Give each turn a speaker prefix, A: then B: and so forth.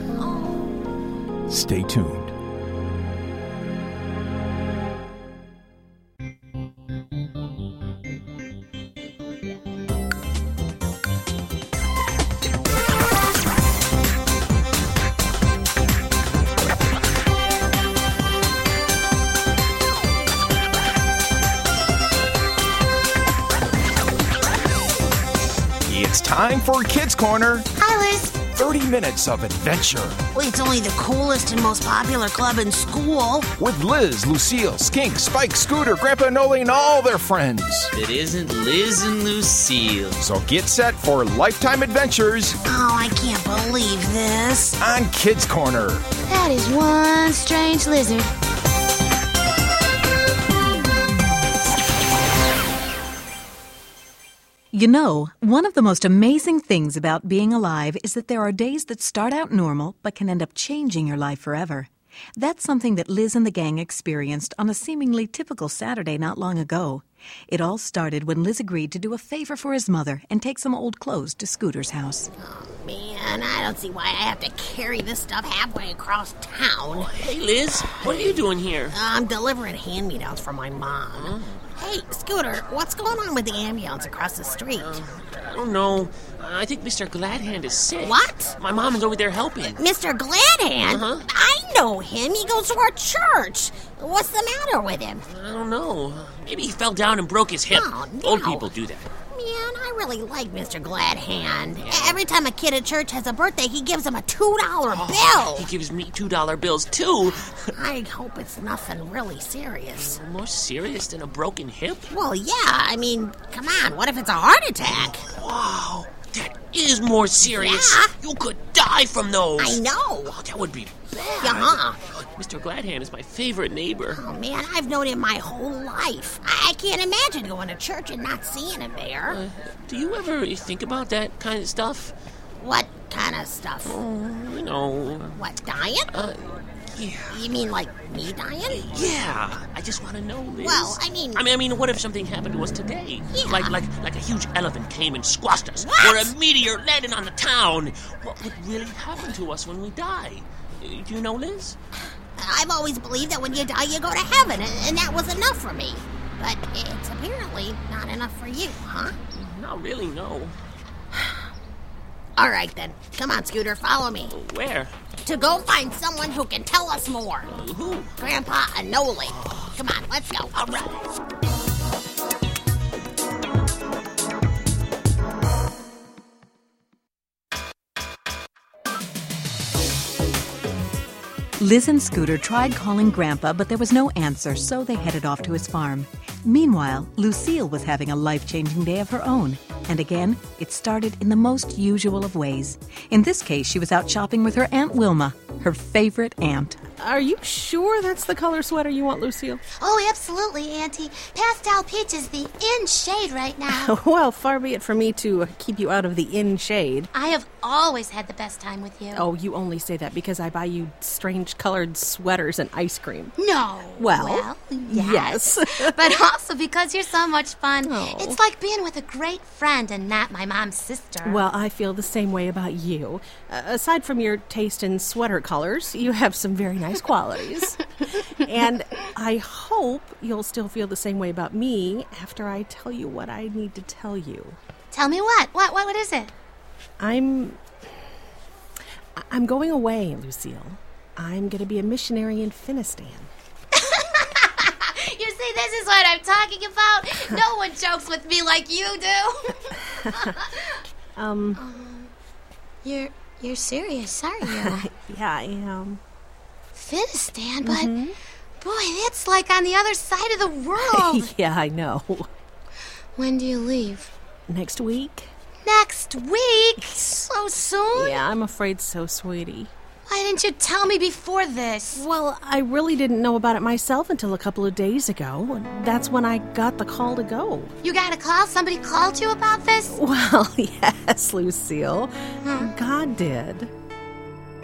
A: Stay tuned. It's time for Kids Corner
B: Hi, Liz.
A: 30 minutes of adventure
B: Well, it's only the coolest and most popular club in school.
A: with Liz, Lucille, Skink, Spike, Scooter, Grandpa Noli, and all their friends.
C: It isn't Liz and Lucille.
A: So get set for lifetime adventures
B: Oh, I can't believe this.
A: on Kids Corner.
D: That is one strange lizard.
E: You know, one of the most amazing things about being alive is that there are days that start out normal but can end up changing your life forever. That's something that Liz and the gang experienced on a seemingly typical Saturday not long ago. It all started when Liz agreed to do a favor for his mother and take some old clothes to Scooter's house.
B: Man, I don't see why I have to carry this stuff halfway across town. Uh,
F: Hey, Liz, what are you doing here?
B: I'm delivering hand me downs for my mom. Hey, Scooter, what's going on with the ambulance across the street?
F: I don't know. I think Mr. Gladhand is sick.
B: What?
F: My mom is over there helping.
B: Mr. Gladhand?
F: Uh-huh.
B: I know him. He goes to our church. What's the matter with him?
F: I don't know. Maybe he fell down and broke his hip.
B: Oh, no.
F: Old people do that.
B: Man, I really like Mr. Gladhand. Every time a kid at church has a birthday, he gives him a $2
F: He
B: bill.
F: gives me $2 bills too.
B: I hope it's nothing really serious.
F: More serious than a broken hip?
B: Well, yeah, I mean, come on, what if it's a heart attack?
F: Wow, that is more serious.
B: Yeah.
F: You could die from those.
B: I know.
F: Oh, that would be bad.
B: Yeah.
F: Mr. Gladhand is my favorite neighbor.
B: Oh, man, I've known him my whole life. I I can't imagine going to church and not seeing him there.
F: Uh, Do you ever think about that kind of stuff? Oh,
B: What kind of stuff?
F: You know, Uh,
B: What, dying?
F: yeah.
B: You mean like me dying?
F: Yeah, I just want to know, Liz.
B: Well, I mean-
F: I mean, I mean, what if something happened to us today?
B: Yeah.
F: Like, like, like a huge elephant came and squashed us,
B: What?
F: or a meteor landed on the town. What would really happen to us when we die? Uh, Do you know, Liz?
B: I've always believed that when you die, you go to heaven, and, and that was enough for me. But it's apparently not enough for you, huh?
F: Not really, no.
B: All right, then. Come on, Scooter, follow me.
F: Where?
B: To go find someone who can tell us more.
F: Who?
B: Grandpa Anole. Come on, let's go. All right.
E: Liz and Scooter tried calling Grandpa, but there was no answer, so they headed off to his farm. Meanwhile, Lucille was having a life changing day of her own. And again, it started in the most usual of ways. In this case, she was out shopping with her Aunt Wilma, her favorite aunt.
G: Are you sure that's the color sweater you want, Lucille?
D: Oh, absolutely, Auntie. Pastel Peach is the in shade right now.
G: Well, far be it for me to keep you out of the in shade.
D: I have always had the best time with you.
G: Oh, you only say that because I buy you strange colored sweaters and ice cream.
D: No.
G: Well,
D: yes. but also because you're so much fun.
G: Oh.
D: It's like being with a great friend and not my mom's sister.
G: Well, I feel the same way about you. Uh, aside from your taste in sweater colors, you have some very nice qualities. and I hope you'll still feel the same way about me after I tell you what I need to tell you.
D: Tell me what? What what, what is it?
G: I'm I- I'm going away, Lucille. I'm going to be a missionary in Finistan.
D: You see, this is what I'm talking about. No one jokes with me like you do. Uh,
G: Um,
D: You're you're serious, are you?
G: yeah, I am. Mm-hmm.
D: Finistan, but boy, that's like on the other side of the world.
G: yeah, I know.
D: when do you leave?
G: Next week?
D: Next week? So soon?
G: Yeah, I'm afraid so, sweetie.
D: Why didn't you tell me before this?
G: Well, I really didn't know about it myself until a couple of days ago. and That's when I got the call to go.
D: You got a call? Somebody called you about this?
G: Well, yes, Lucille. God did.